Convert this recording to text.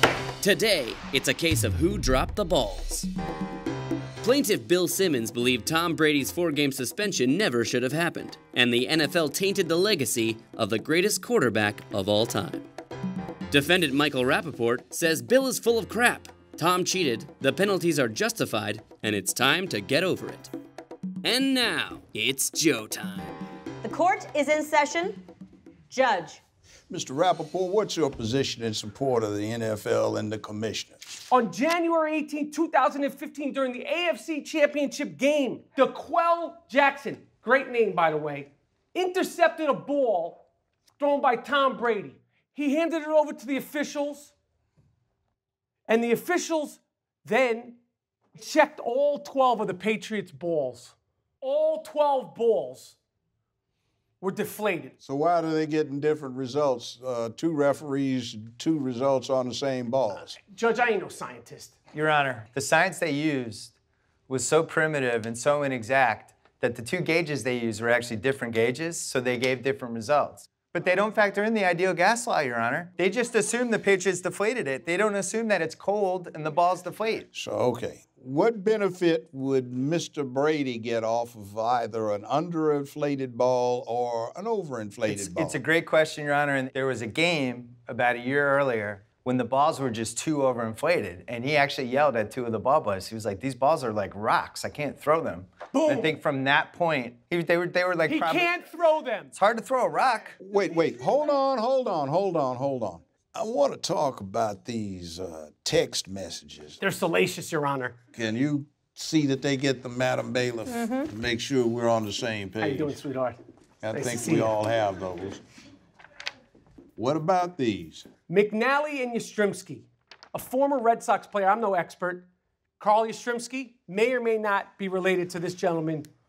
Today, it's a case of who dropped the balls. Plaintiff Bill Simmons believed Tom Brady's four game suspension never should have happened, and the NFL tainted the legacy of the greatest quarterback of all time. Defendant Michael Rapaport says Bill is full of crap. Tom cheated, the penalties are justified, and it's time to get over it. And now, it's Joe time. The court is in session. Judge. Mr. Rapaport, what's your position in support of the NFL and the commissioner? On January 18, 2015, during the AFC Championship game, D'Qwell Jackson, great name by the way, intercepted a ball thrown by Tom Brady. He handed it over to the officials, and the officials then checked all 12 of the Patriots' balls. All 12 balls were deflated. So why are they getting different results? Uh, two referees, two results on the same balls. Judge, I ain't no scientist. Your Honor, the science they used was so primitive and so inexact that the two gauges they used were actually different gauges, so they gave different results. But they don't factor in the ideal gas law, Your Honor. They just assume the Patriots deflated it. They don't assume that it's cold and the balls deflate. So, okay. What benefit would Mr. Brady get off of either an underinflated ball or an overinflated It's, ball? it's a great question, Your Honor. And there was a game about a year earlier when the balls were just too overinflated, and he actually yelled at two of the ball boys. He was like, "These balls are like rocks. I can't throw them." Boom. I think from that point, he, they were they were like, He probably- can't throw them. It's hard to throw a rock. Wait, wait, hold on, hold on, hold on, hold on. I want to talk about these uh, text messages. They're salacious, Your Honor. Can you see that they get the Madam Bailiff to make sure we're on the same page? How you doing, sweetheart? I Nice think we you. all have those. What about these? McNally and Yastrzemski, a former Red Sox player. I'm no expert. Carl Yastrzemski may or may not be related to this gentleman.